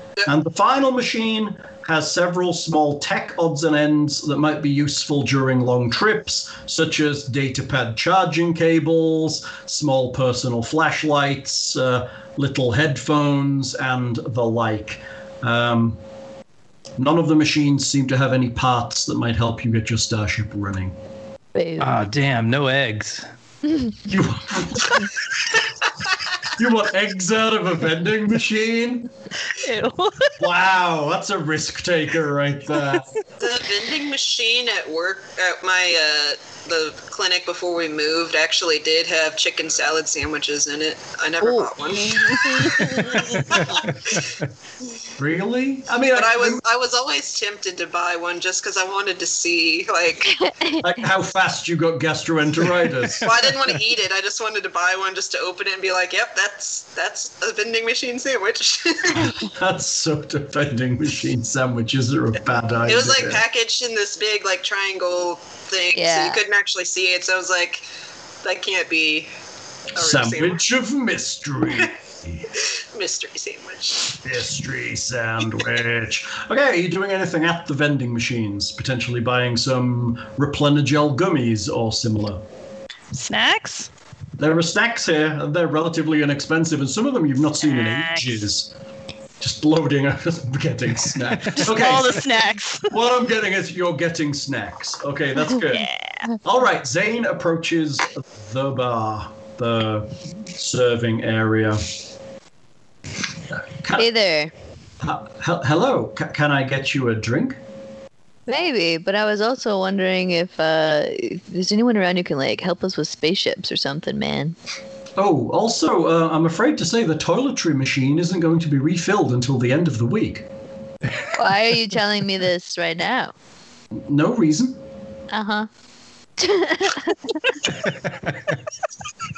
And the final machine has several small tech odds and ends that might be useful during long trips, such as datapad charging cables, small personal flashlights, uh, little headphones, and the like. Um, none of the machines seem to have any parts that might help you get your starship running. Boom. Ah, damn, no eggs. You, you want eggs out of a vending machine? Ew. Wow, that's a risk taker right there. the vending machine at work at my uh, the clinic before we moved actually did have chicken salad sandwiches in it. I never Ooh. bought one. Really? I mean, But I, I was I was always tempted to buy one just because I wanted to see like like how fast you got gastroenteritis. well I didn't want to eat it I just wanted to buy one just to open it and be like yep that's that's a vending machine sandwich it That's so vending machine sandwiches are a bad idea. was like packaged in this big like triangle thing so Yeah. you couldn't actually see it so I was like that can't be a real sandwich sandwich of mystery. mystery sandwich mystery sandwich. Okay, are you doing anything at the vending machines? Potentially buying some Replenigel gummies or similar. Snacks? There are snacks here, and they're relatively inexpensive, and some of them you've not seen in Snacks. ages. Just loading up, getting snacks. Okay, All the snacks. what I'm getting is you're getting snacks. Okay, that's good. yeah. All right, Zane approaches the bar, the serving area. Uh, Can, Hey there. uh, he- hello, C- can I get you a drink? Maybe, but I was also wondering if uh if there's anyone around who can like help us with spaceships or something, man. Oh, also, uh, I'm afraid to say the toiletry machine isn't going to be refilled until the end of the week. Why are you telling me this right now? No reason. Uh-huh.